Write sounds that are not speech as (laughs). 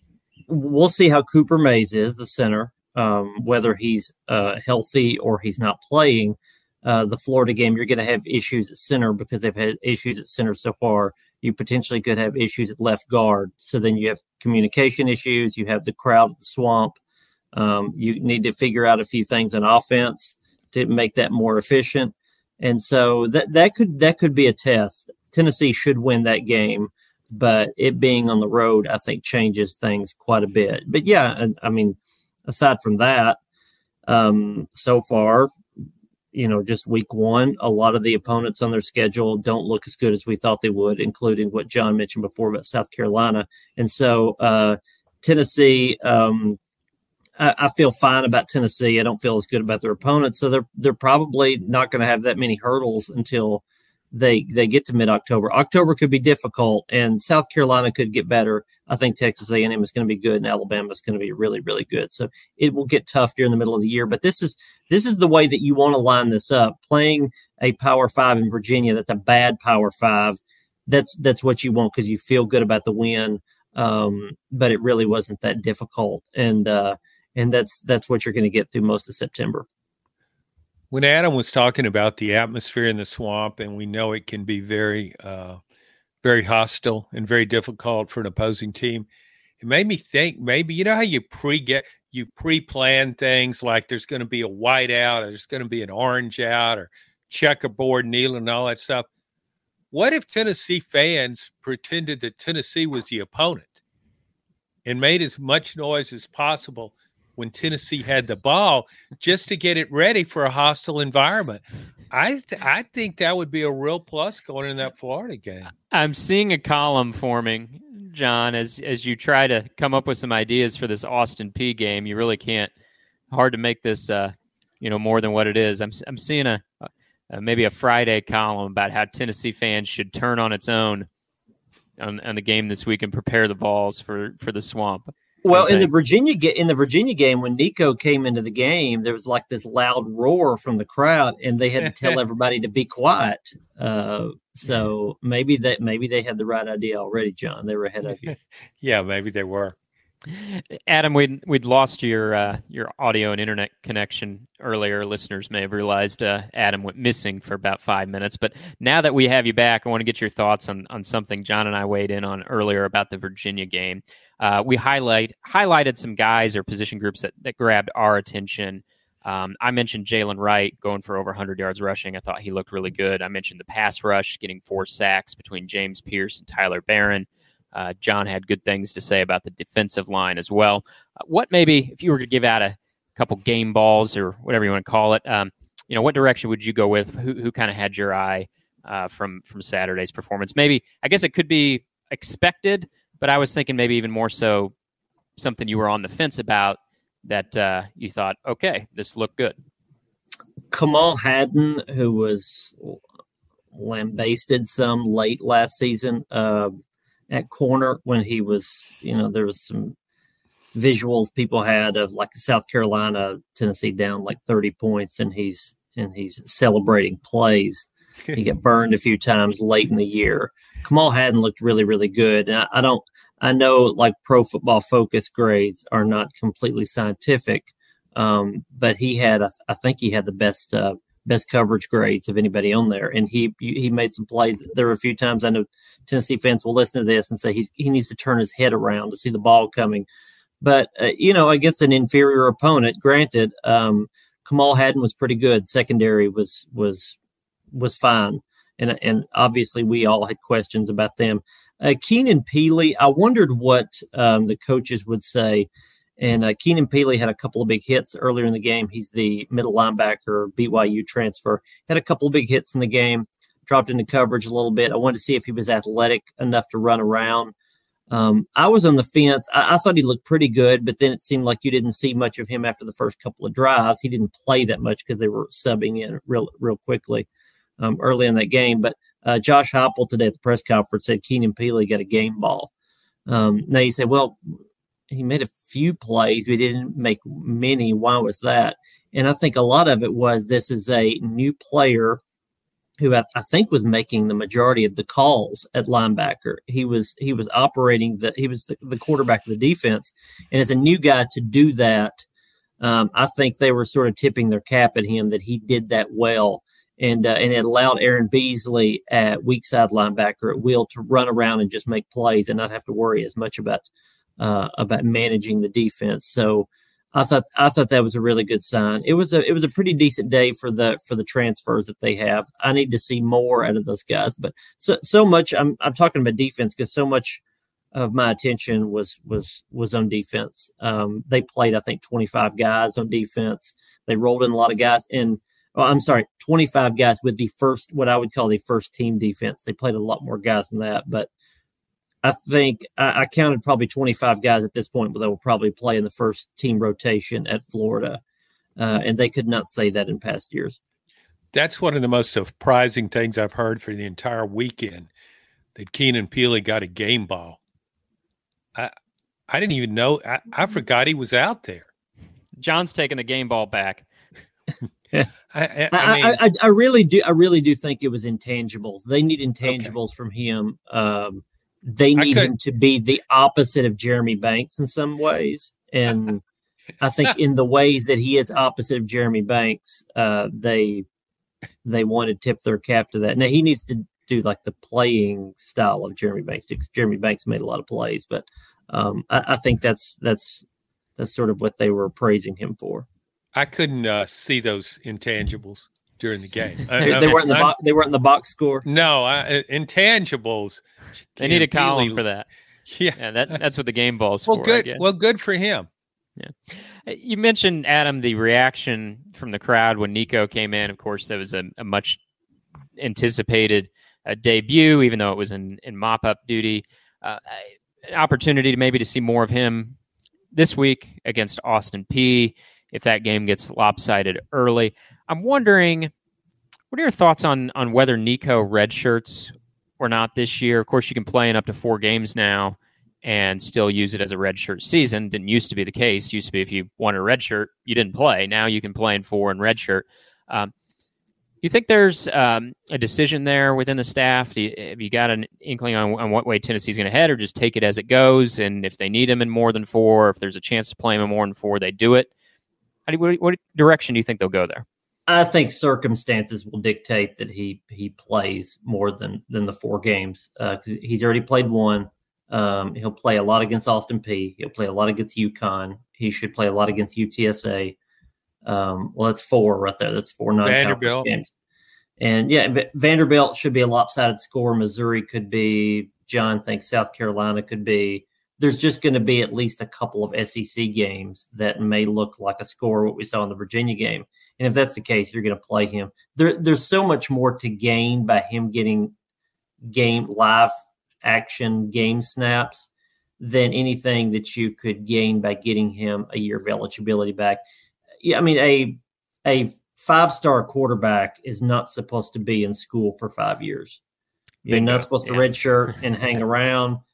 we'll see how Cooper Mays is the center, um, whether he's uh, healthy or he's not playing. Uh, the Florida game, you're going to have issues at center because they've had issues at center so far. You potentially could have issues at left guard. So then you have communication issues. You have the crowd at the swamp. Um, you need to figure out a few things in offense to make that more efficient. And so that that could that could be a test. Tennessee should win that game, but it being on the road, I think, changes things quite a bit. But yeah, I, mean, aside from that, um, so far, you know, just week one, a lot of the opponents on their schedule don't look as good as we thought they would, including what John mentioned before about South Carolina. And so uh, Tennessee, um, I, I feel fine about Tennessee. I don't feel as good about their opponents, so they're they're probably not going to have that many hurdles until they they get to mid October. October could be difficult, and South Carolina could get better. I think Texas A and M is going to be good, and Alabama is going to be really really good. So it will get tough during the middle of the year. But this is this is the way that you want to line this up. Playing a Power Five in Virginia, that's a bad Power Five. That's that's what you want because you feel good about the win. Um, but it really wasn't that difficult, and uh, and that's that's what you're going to get through most of September. When Adam was talking about the atmosphere in the swamp, and we know it can be very, uh, very hostile and very difficult for an opposing team, it made me think maybe you know how you pre get you pre-plan things like there's going to be a white out, or there's going to be an orange out, or checkerboard kneel and all that stuff. What if Tennessee fans pretended that Tennessee was the opponent and made as much noise as possible when Tennessee had the ball just to get it ready for a hostile environment? I th- I think that would be a real plus going in that Florida game. I'm seeing a column forming, John, as as you try to come up with some ideas for this Austin Peay game. You really can't. Hard to make this, uh, you know, more than what it is. I'm I'm seeing a, a maybe a Friday column about how Tennessee fans should turn on its own on, on the game this week and prepare the balls for for the swamp. Well, in the Virginia in the Virginia game, when Nico came into the game, there was like this loud roar from the crowd, and they had to tell (laughs) everybody to be quiet. Uh, so maybe that maybe they had the right idea already, John. They were ahead of you. (laughs) yeah, maybe they were. Adam, we'd we'd lost your uh, your audio and internet connection earlier. Listeners may have realized uh, Adam went missing for about five minutes, but now that we have you back, I want to get your thoughts on on something John and I weighed in on earlier about the Virginia game. Uh, we highlight highlighted some guys or position groups that that grabbed our attention. Um, I mentioned Jaylen Wright going for over 100 yards rushing. I thought he looked really good. I mentioned the pass rush, getting four sacks between James Pearce and Tyler Baron. Uh, John had good things to say about the defensive line as well. Uh, what maybe, if you were to give out a couple game balls or whatever you want to call it, um, you know, what direction would you go with? Who, who kind of had your eye uh, from from Saturday's performance? Maybe I guess it could be expected, but I was thinking maybe even more so something you were on the fence about that uh, you thought, okay, this looked good. Kamal Hadden, who was lambasted some late last season, uh, at corner when he was, you know, there was some visuals people had of like South Carolina, Tennessee down like 30 points and he's and he's celebrating plays. (laughs) he got burned a few times late in the year. Kamal Hadden looked really, really good. And I, I don't I know like pro football focus grades are not completely scientific, um, but he had I think he had the best uh, best coverage grades of anybody on there, and he he made some plays. There were a few times I know Tennessee fans will listen to this and say he's, he needs to turn his head around to see the ball coming. But, uh, you know, against an inferior opponent, granted, um, Kamal Hadden was pretty good. Secondary was, was, was fine. And, and obviously we all had questions about them. Uh, Keenan Pili, I wondered what um, the coaches would say. And uh, Keenan Pili had a couple of big hits earlier in the game. He's the middle linebacker, BYU transfer. Had a couple of big hits in the game dropped into coverage a little bit. I wanted to see if he was athletic enough to run around. Um, I was on the fence. I, I, thought he looked pretty good, but then it seemed like you didn't see much of him after the first couple of drives. He didn't play that much because they were subbing in real, real quickly um, early in that game. But uh, Josh Heupel today at the press conference said Keenan Pili got a game ball. Um, now he said, well, he made a few plays, we didn't make many. Why was that? And I think a lot of it was this is a new player who I, I, think was making the majority of the calls at linebacker. He was he was operating the he was the, the quarterback of the defense, and as a new guy to do that, um, I think they were sort of tipping their cap at him that he did that well, and uh, and it allowed Aaron Beasley at weak side linebacker at will to run around and just make plays and not have to worry as much about uh, about managing the defense. So. I thought I thought that was a really good sign. It was a it was a pretty decent day for the for the transfers that they have. I need to see more out of those guys, but so so much. I'm I'm talking about defense because so much of my attention was was was on defense. Um, they played I think 25 guys on defense. They rolled in a lot of guys, and well, I'm sorry, 25 guys with the first what I would call the first team defense. They played a lot more guys than that, but I think I, I, counted probably 25 guys at this point, but they will probably play in the first team rotation at Florida. Uh, and they could not say that in past years. That's one of the most surprising things I've heard for the entire weekend that Keenan Pili got a game ball. I I didn't even know. I, I forgot he was out there. John's taking the game ball back. (laughs) (laughs) I, I, I, mean, I, I, really do. I really do think it was intangibles. They need intangibles okay. from him. Um, they need him to be the opposite of Jeremy Banks in some ways. And I think (laughs) in the ways that he is opposite of Jeremy Banks, uh, they they want to tip their cap to that. Now he needs to do like the playing style of Jeremy Banks because Jeremy Banks made a lot of plays, but um, I, I, think that's that's that's sort of what they were praising him for. I couldn't uh, see those intangibles during the game. (laughs) they, they weren't in the bo- they weren't in the box score. No, I, intangibles. They need a column really, for that. (laughs) Yeah, yeah that, that's what the game balls well, for. Good. Well, good for him. Yeah. Uh, you mentioned Adam the reaction from the crowd when Nico came in. Of course, that was a, a much anticipated uh, debut, even though it was in, in mop up duty. Uh, an opportunity to maybe to see more of him this week against Austin Peay if that game gets lopsided early. I'm wondering, what are your thoughts on on whether Nico redshirts or not this year? Of course, you can play in up to four games now and still use it as a redshirt season. Didn't used to be the case. Used to be if you wanted a redshirt, you didn't play. Now you can play in four and redshirt. Um, you think there's um, a decision there within the staff? You, have you got an inkling on, on what way Tennessee's going to head, or just take it as it goes? And if they need him in more than four, if there's a chance to play him in more than four, they do it. How do you, what, what direction do you think they'll go there? I think circumstances will dictate that he he plays more than than the four games. Uh, he's already played one. Um, he'll play a lot against Austin Peay. He'll play a lot against UConn. He should play a lot against UTSA. Um, well, that's four right there. That's four non-conference games. And yeah, v- Vanderbilt should be a lopsided score. Missouri could be. John thinks South Carolina could be there's just going to be at least a couple of SEC games that may look like a score what we saw in the Virginia game. And if that's the case, you're going to play him. There, there's so much more to gain by him getting game live action game snaps than anything that you could gain by getting him a year of eligibility back. Yeah, I mean a a five star quarterback is not supposed to be in school for five years. You're not supposed to redshirt (laughs) and hang around